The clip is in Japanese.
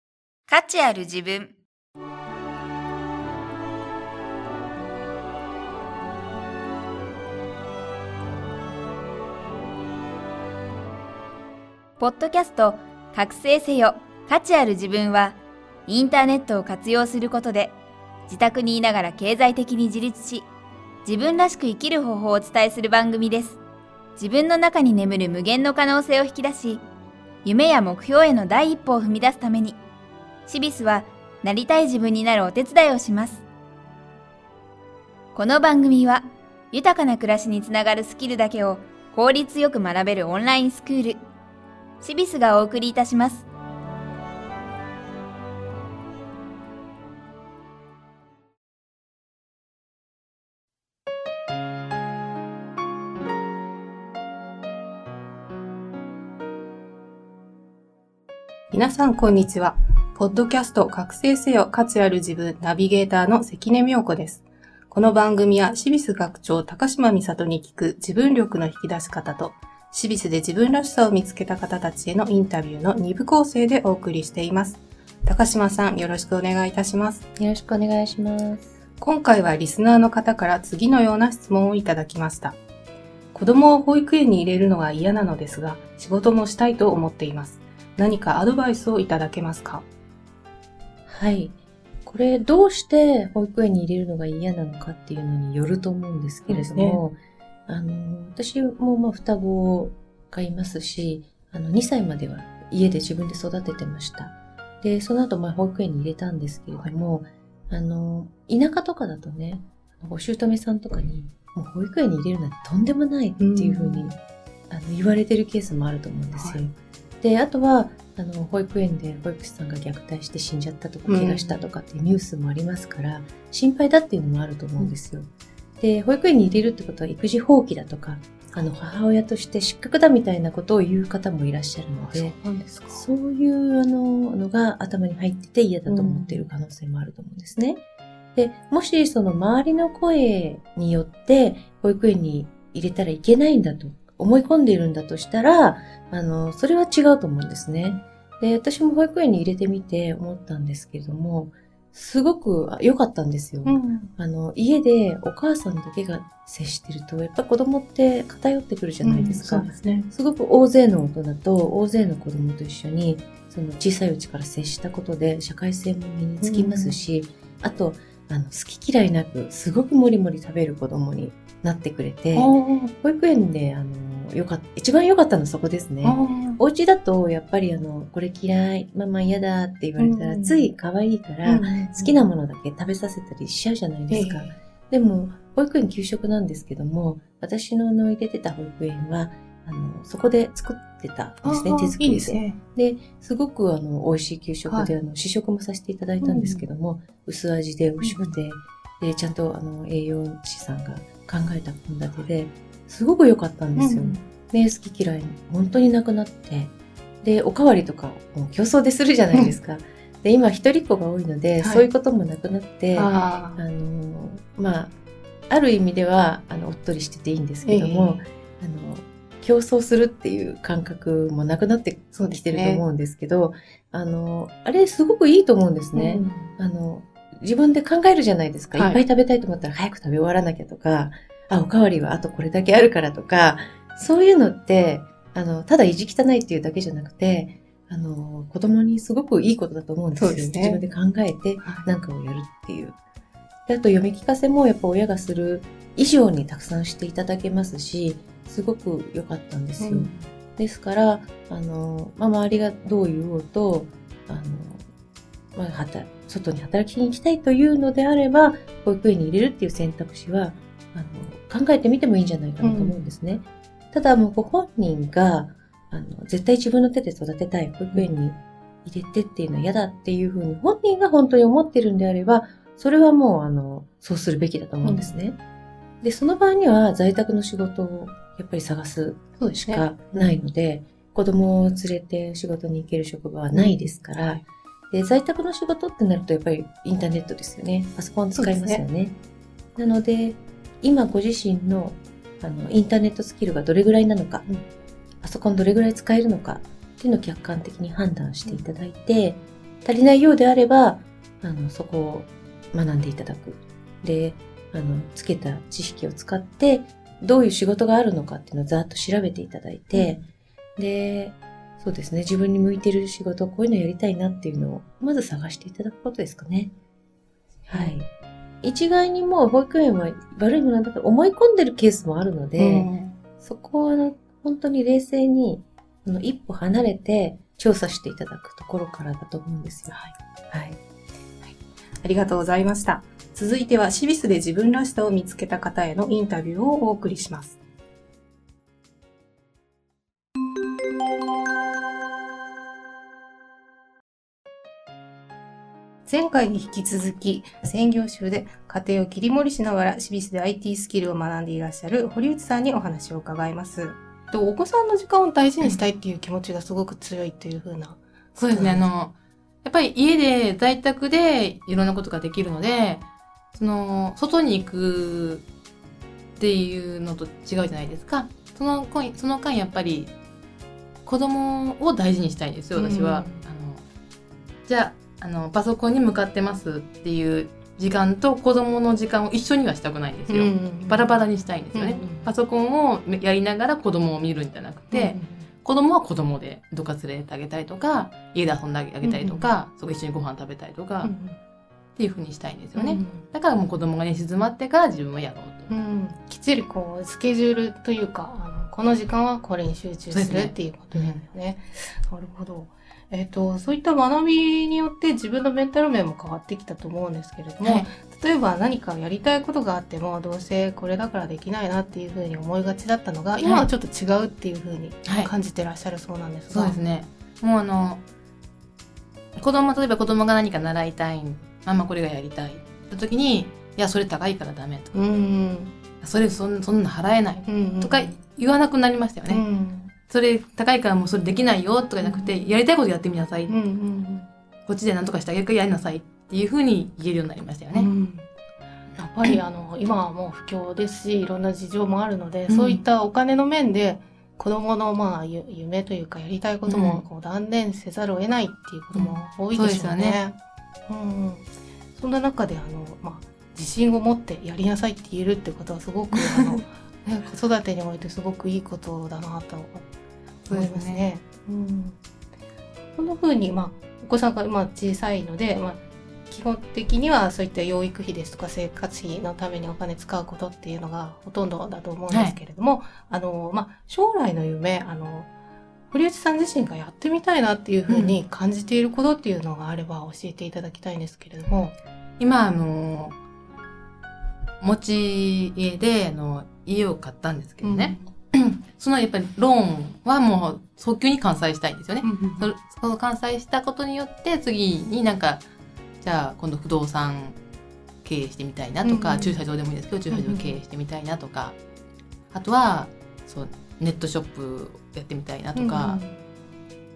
価値ある自分。ポッドキャスト覚醒せよ。価値ある自分は、インターネットを活用することで、自宅にいながら経済的に自立し、自分らしく生きる方法をお伝えする番組です。自分の中に眠る無限の可能性を引き出し、夢や目標への第一歩を踏み出すために、シビスはなりたい自分になるお手伝いをします。この番組は、豊かな暮らしにつながるスキルだけを効率よく学べるオンラインスクール、シビスがお送りいたします。皆さん、こんにちは。ポッドキャスト、覚醒せよ、価値ある自分、ナビゲーターの関根妙子です。この番組は、シビス学長、高島美里に聞く自分力の引き出し方と、シビスで自分らしさを見つけた方たちへのインタビューの2部構成でお送りしています。高島さん、よろしくお願いいたします。よろしくお願いします。今回はリスナーの方から次のような質問をいただきました。子供を保育園に入れるのが嫌なのですが、仕事もしたいと思っています。何かアドバイスをいただけますか？はい。これ、どうして保育園に入れるのが嫌なのかっていうのによると思うんですけれども、あの、私もまあ双子がいますし、あの、2歳までは家で自分で育ててました。で、その後まあ保育園に入れたんですけれども、あの、田舎とかだとね、お姑さんとかに、もう保育園に入れるなんてとんでもないっていうふうに、あの言われてるケースもあると思うんですよ。はいで、あとは、あの、保育園で保育士さんが虐待して死んじゃったとか、うん怪我したとかっていうニュースもありますから、心配だっていうのもあると思うんですよ。で、保育園に入れるってことは育児放棄だとか、あの、母親として失格だみたいなことを言う方もいらっしゃるので、なんですかそういうあののが頭に入ってて嫌だと思っている可能性もあると思うんですね。で、もしその周りの声によって保育園に入れたらいけないんだと思い込んでいるんだとしたら、あの、それは違うと思うんですね。で、私も保育園に入れてみて思ったんですけれども、すごくあ良かったんですよ。うん。あの、家でお母さんだけが接してると、やっぱ子供って偏ってくるじゃないですか。そうですね。すごく大勢の大人と大勢の子供と一緒にその小さいうちから接したことで社会性も身につきますし、あとあの好き嫌いなくすごくもりもり食べる子供になってくれて保育園であのよかっ一番良かったのはそこですね。お家だとやっぱりあのこれ嫌いママ嫌だって言われたら、うんつい可愛いから、好きなものだけ食べさせたりしちゃうじゃないですか。でも、保育園給食なんですけども、私のあの入れてた保育園は、あの、そこで作ってたんですね、手作りで。いいですね。で、すごくあの、美味しい給食で、はあの、試食もさせていただいたんですけども、薄味で美味しくて、で、ちゃんとあの、栄養士さんが考えた献立で、すごく良かったんですよ。で、好き嫌い本当になくなって、で、おかわりとかもう競争でするじゃないですか。で、今一人っ子が多いので、はい。そういうこともなくなって、ああのまあある意味ではあのおっとりしてていいんですけども、あの競争するっていう感覚もなくなってきてると思うんですけどあのあれすごくいいと思うんですね。あの自分で考えるじゃないですか、はい。い、っぱい食べたいと思ったら早く食べ終わらなきゃとかあおかわりはあとこれだけあるからとかそういうのってあのただ意地汚いっていうだけじゃなくてあの子供にすごくいいことだと思うんですよね自分で考えてはいなんかをやるっていう。であと読み聞かせもやっぱ親がする以上にたくさんしていただけますし、すごく良かったんですよ。ですから、あの、まあ、周りがどう言おうと、あの、まあ、外に働きに行きたいというのであれば、保育園に入れるっていう選択肢は、あの、考えてみてもいいんじゃないかなと思うんですね。ただ、もうご本人が、あの、絶対自分の手で育てたい、保育園に入れてっていうのは嫌だっていうふうに本人が本当に思ってるんであれば、それはもう、あの、そうするべきだと思うんですね。で、その場合には在宅の仕事をやっぱり探す。しかないので、子供を連れて仕事に行ける職場はないですから、で在宅の仕事ってなるとやっぱりインターネットですよね。パソコン使いますよね。なので、今ご自身のあのインターネットスキルがどれぐらいなのか、うんパソコンどれぐらい使えるのかっっていうのを客観的に判断していただいて、足りないようであれば、あの、そこを学んでいただく。で、あの、つけた知識を使って、どういう仕事があるのかっていうのをざっと調べていただいて、で、そうですね、自分に向いてる仕事、こういうのやりたいなっていうのを、まず探していただくことですかね。はい。一概にもう保育園は悪いものだと思い込んでるケースもあるので、うん、そこは本当に冷静に一歩離れて調査していただくところからだと思うんですよ。はい。はい。はい、ありがとうございました。続いては、シビスで自分らしさを見つけた方へのインタビューをお送りします。前回に引き続き、専業主婦で家庭を切り盛りしながら、シビスで IT スキルを学んでいらっしゃる堀内さんにお話を伺います。お子さんの時間を大事にしたいっていう気持ちがすごく強いっていうふうな。そうですね。あの、やっぱり家で在宅でいろんなことができるので、その、外に行くっていうのと違うじゃないですか。その間、その間やっぱり子供を大事にしたいんですよ、私は。うん、あのじゃあ、あのパソコンに向かってますっていう時間と子供の時間を一緒にはしたくないんですよ。バラバラにしたいんですよね。パソコンをやりながら子供を見るんじゃなくて、子供は子供でどっか連れてあげたりとか、家で遊んであげたりとか、そこ一緒にご飯食べたりとか、っていうふうにしたいんですよね。だからもう子供が寝静まってから自分はやろうと。うん、きっちりこう、スケジュールというか、あのこの時間はこれに集中するっていうことだよね。なるほど。えっ、ー、と、そういった学びによって自分のメンタル面も変わってきたと思うんですけれども、はい、例えば何かやりたいことがあっても、どうせこれだからできないなっていうふうに思いがちだったのが、今はちょっと違うっていうふうに感じてらっしゃるそうなんですが。はい、そうですね。もうあの、子供、例えば子供が何か習いたい、ママこれがやりたい。って時に、いや、それ高いからダメとか、うん、それそんそんな払えないとか言わなくなりましたよね。うんそれ高いからもうそれできないよとかじゃなくて、やりたいことやってみなさい、うんうんうん、こっちで何とかしてあげるやりなさいっていうふうに言えるようになりましたよね。うん、やっぱりあの今はもう不況です。しいろんな事情もあるので、うん、そういったお金の面で子供のまあ夢というかやりたいこともこう断念せざるを得ないっていうことも多いでしょうね。うん、ね、そんな中であの、まあ、自信を持ってやりなさいって言えるってことはすごくあの、ね、子育てにおいてすごくいいことだなと思いますね。ねうん、こんな風に、まあ、お子さんがまあ小さいので、まあ、基本的にはそういった養育費ですとか生活費のためにお金使うことっていうのがほとんどだと思うんですけれども、はい、あの、まあ、将来の夢、あの、堀内さん自身がやってみたいなっていうふうに感じていることっていうのがあれば教えていただきたいんですけれども。今、あの、持ち家で、あの、家を買ったんですけどね。うん そのやっぱりローンはもう早急に完済したいんですよね。その完済したことによって次になんかじゃあ今度不動産経営してみたいなとか、駐車場でもいいですけど駐車場経営してみたいなとか、あとはそうネットショップやってみたいなとか、